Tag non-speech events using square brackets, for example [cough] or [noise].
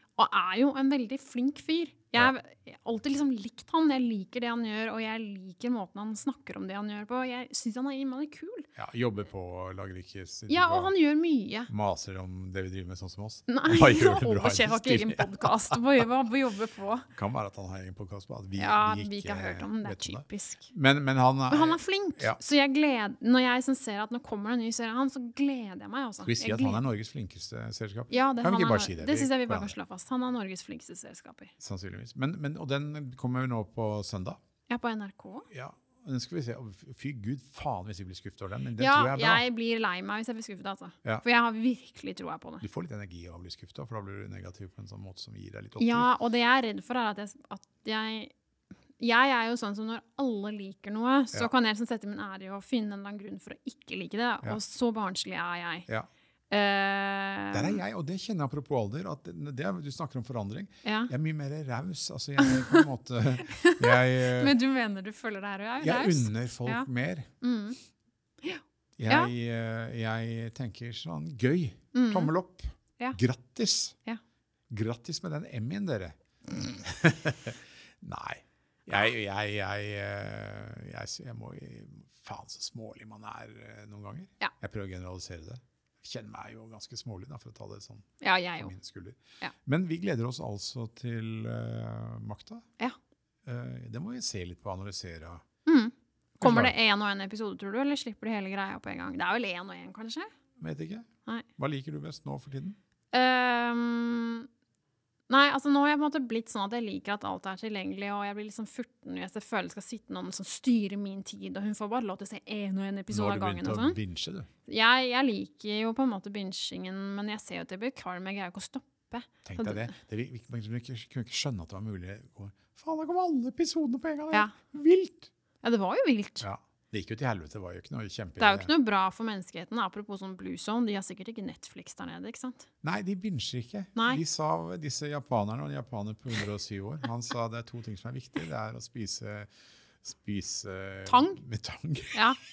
Og er jo en veldig flink fyr. Jeg har alltid liksom likt han. Jeg liker det han gjør, og jeg liker måten han snakker om det han gjør på. Jeg syns han er innmari kul. Ja, jobber på, lager ikke sitter Ja, bra. og han gjør mye. maser om det vi driver med, sånn som oss. Nei, Hva jeg [laughs] gjør du håper bra? sjef har ikke [laughs] egen podkast. Hva hva jobber på? Kan være at han har egen podkast på at vi, Ja, vi ikke, vi ikke har hørt om den. Det vet er typisk. Men, men han er, Men han er flink, Ja. så jeg gleder, når jeg sånn ser at nå kommer det en ny serie av han, så gleder jeg meg. Også. Skal vi si Jeg at han gleder- er Norges flinkeste selskap? ja, det, kan han vi ikke er bare Nor- si det? Det Vi syns jeg vi bare kan kan slå fast. Han er Norges flinkeste selskaper. Sannsynligvis. Men, men, og den kommer jo nå på søndag. Ja, på NRK. Ja. og Den skal vi se. Og Fy gud faen hvis vi blir skuffet over den, men den ja, tror jeg er bra. jeg blir lei meg hvis jeg blir skuffet, altså. Ja. For jeg har virkelig troa på det. Du får litt energi av å bli skuffet, for da blir du negativ på en sånn måte som gir deg litt opptur. Ja, og det jeg er redd for, er at jeg, at jeg jeg er jo sånn som når alle liker noe, så Ja. kan jeg liksom sette min ære i å finne en eller annen grunn for å ikke like det. Ja. Og så barnslig er jeg. Ja. Eh, Der er jeg, og det kjenner jeg apropos alder. at det, det, er- Du snakker om forandring. Ja. Jeg er mye mer raus. Altså, jeg er på en måte [laughs] jeg, eh, Men du mener du føler det her og jeg er Jeg raus? unner folk Ja. mer. Mm. Ja. Jeg, eh, jeg tenker sånn gøy. Mm. Tommel opp. Ja. Grattis. Ja. Grattis med den M-en, dere. Mm. [laughs] Nei. Jeg, jeg, jeg, eh, jeg, sy- jeg må Faen, så smålig man er eh, noen ganger. Ja. Jeg prøver å generalisere det. Jeg Kjenner meg jo ganske smålig, da, for å ta det sånn Ja, jeg på òg. min skulder. Ja. Men vi gleder oss altså til eh, makta. Ja. Eh, det må vi se litt på og analysere. Mm. Kommer det én og én episode, tror du, eller slipper de hele greia på en gang? Det er vel én og én, kanskje? Vet ikke. Nei. Hva liker du best nå for tiden? Ehm, nei, altså nå har jeg på en måte blitt sånn at jeg liker at alt er tilgjengelig, og jeg blir litt sånn furten hvis jeg føler det skal sitte noen som styrer min tid, og hun får bare lov til å se én og én nå episode av har du begynt gangen og å sånn. binche, du. Jeg, jeg liker jo på en måte bingingen, men jeg ser jo at jeg blir kvalm, jeg greier jo ikke å stoppe. Tenk Så deg det. det- det vi, vi, vi kunne ikke, kunne ikke skjønne at det var mulig. å- Faen, da kom alle episodene på en gang! Det Ja. er Vilt! Ja, det var jo vilt. Ja. Det gikk jo til helvete. Det var jo ikke noe kjempe... Det er jo ikke noe bra for menneskeheten. Apropos sånn Blue Zone, de har sikkert ikke Netflix der nede, ikke sant? Nei, de binsjer ikke. Nei. De sa, disse japanerne og en japaner på 107 år, han sa det er to ting som er viktig. Det er å spise, spise Tang? Med tang. Ja.